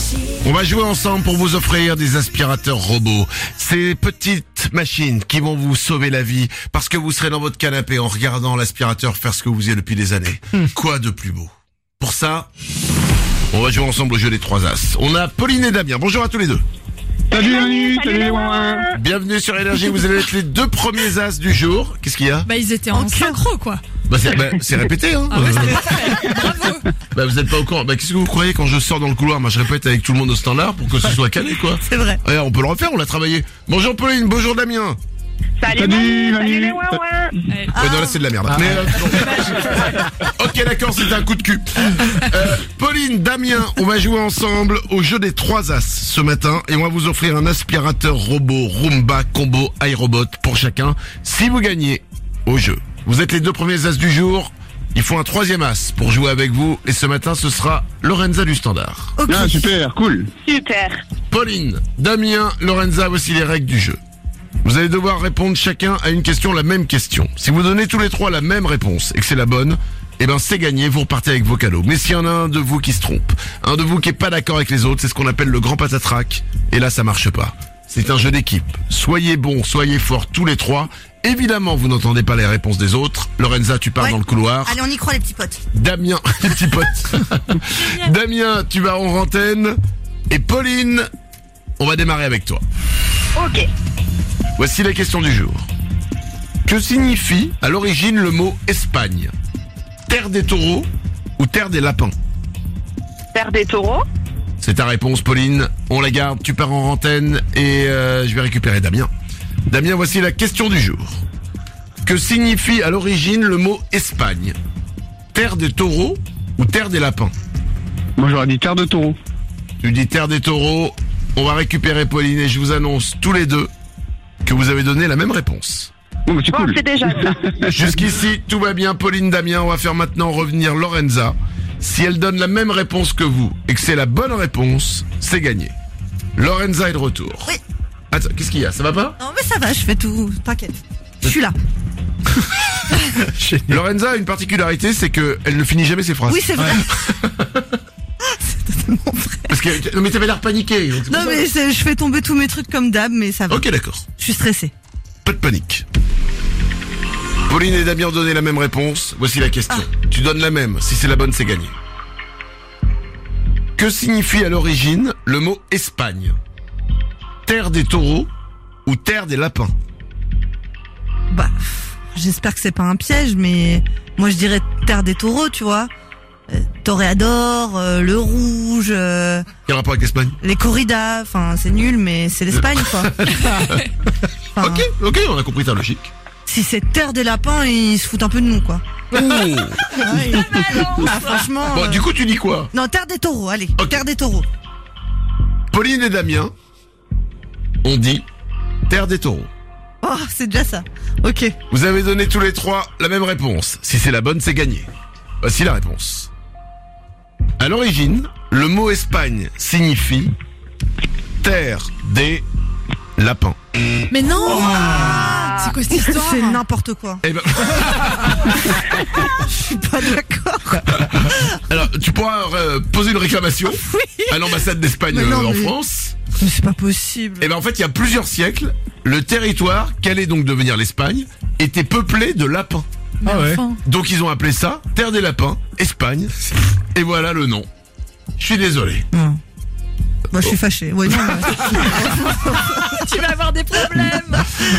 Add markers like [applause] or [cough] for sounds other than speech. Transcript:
On va jouer ensemble pour vous offrir des aspirateurs robots. Ces petites machines qui vont vous sauver la vie parce que vous serez dans votre canapé en regardant l'aspirateur faire ce que vous faisiez depuis des années. Quoi de plus beau Pour ça, on va jouer ensemble au jeu des trois as. On a Pauline et Damien. Bonjour à tous les deux. Salut Manu, salut, les ouins. Bienvenue sur Énergie. Vous allez être les deux premiers as du jour. Qu'est-ce qu'il y a Bah ils étaient en, synchro quoi. Bah, c'est, bah, c'est répété, hein. Ah [laughs] bah, vous êtes pas au courant. Bah, qu'est-ce que vous croyez quand je sors dans le couloir? Moi, je répète avec tout le monde au standard pour [laughs] que ce soit calé, quoi. C'est vrai. Ouais, on peut le refaire, on l'a travaillé. Bonjour Pauline, bonjour Damien. Salut, Manu, salut les ouins. Ouais, non, là, c'est de la merde. Mais, euh, bon. ok, d'accord, c'était un coup de cul. Euh, Pauline, Damien, on va jouer ensemble au jeu des trois as ce matin et on va vous offrir un aspirateur robot Roomba Combo iRobot pour chacun. Si vous gagnez au jeu, vous êtes les deux premiers as du jour. Il faut un troisième as pour jouer avec vous et ce matin, ce sera Lorenza du Standard. Ah, super, cool. Super. Pauline, Damien, Lorenza, voici les règles du jeu. Vous allez devoir répondre chacun à une question, la même question. Si vous donnez tous les trois la même réponse et que c'est la bonne, eh ben c'est gagné, vous repartez avec vos cadeaux. Mais s'il y en a un de vous qui se trompe, un de vous qui est pas d'accord avec les autres, c'est ce qu'on appelle le grand patatrac. Et là, ça marche pas. C'est un jeu d'équipe. Soyez bons, soyez forts tous les trois. Évidemment, vous n'entendez pas les réponses des autres. Lorenza, tu pars Ouais. dans le couloir. Allez, on y croit les petits potes. Damien, [laughs] les petits potes. Damien, tu vas en antenne. Et Pauline, on va démarrer avec toi. Ok. Voici la question du jour. Que signifie à l'origine le mot Espagne Terre des taureaux ou terre des lapins Faire des taureaux. C'est ta réponse, Pauline. On la garde, tu pars en antenne et euh, je vais récupérer Damien. Damien, voici la question du jour. Que signifie à l'origine le mot Espagne Terre des taureaux ou terre des lapins Moi j'aurais dit terre de taureau. Tu dis terre des taureaux. On va récupérer Pauline et je vous annonce tous les deux que vous avez donné la même réponse. Bon, bah, c'est Bon, cool. c'est [laughs] déjà ça. Jusqu'ici, tout va bien, Pauline Damien. On va faire maintenant revenir Lorenza. Si elle donne la même réponse que vous et que c'est la bonne réponse, c'est gagné. Lorenza est de retour. Oui. Attends, qu'est-ce qu'il y a Ça va pas Non, mais ça va, je fais tout. T'inquiète. Je suis là. Lorenza a une particularité, c'est que elle ne finit jamais ses phrases. Oui, c'est vrai. Parce que non mais t'avais l'air paniqué. donc c'est pour Non, ça. mais c'est- je fais tomber tous mes trucs comme d'hab, mais ça va. Ok, d'accord. Je suis stressée. Pas de panique. Pauline et Damien ont donné la même réponse. Voici la question. Tu donnes la même. Si c'est la bonne, c'est gagné. Que signifie à l'origine le mot Espagne Terre des taureaux ou terre des lapins Bah, pff, j'espère que c'est pas un piège, mais moi je dirais terre des taureaux, tu vois. Euh, Toréador, euh, le rouge, euh, Quel rapport avec l'Espagne les corridas, enfin c'est nul, mais c'est l'Espagne [laughs] quoi. Enfin, Ok, ok, on a compris ta logique. Si c'est terre des lapins, ils se foutent un peu de nous quoi. [laughs] Bah, franchement. Oh. Bon, euh, du coup, tu dis quoi Non, terre des taureaux, allez, Ok. terre des taureaux. Pauline et Damien, on dit terre des taureaux. Oh, c'est déjà ça. Ok. Vous avez donné tous les trois la même réponse. Si c'est la bonne, c'est gagné. Voici la réponse. À l'origine, le mot Espagne signifie terre des lapins. Mais non Oh. Ah, [laughs] C'est quoi cette histoire C'est n'importe quoi. Eh ben, [laughs] Je suis pas d'accord. alors, tu pourras euh, poser une réclamation à l'ambassade d'Espagne Ah Mais non, euh, en mais- France. Mais Bah, c'est pas possible. Eh ben, en fait, il y a plusieurs siècles, le territoire qu'allait donc devenir l'Espagne était peuplé de lapins. Mais enfin. Donc ils ont appelé ça Terre des Lapins, Espagne. Et voilà le nom. Je suis désolé. Moi je suis fâchée. Ouais, non, mais- Tu vas avoir des problèmes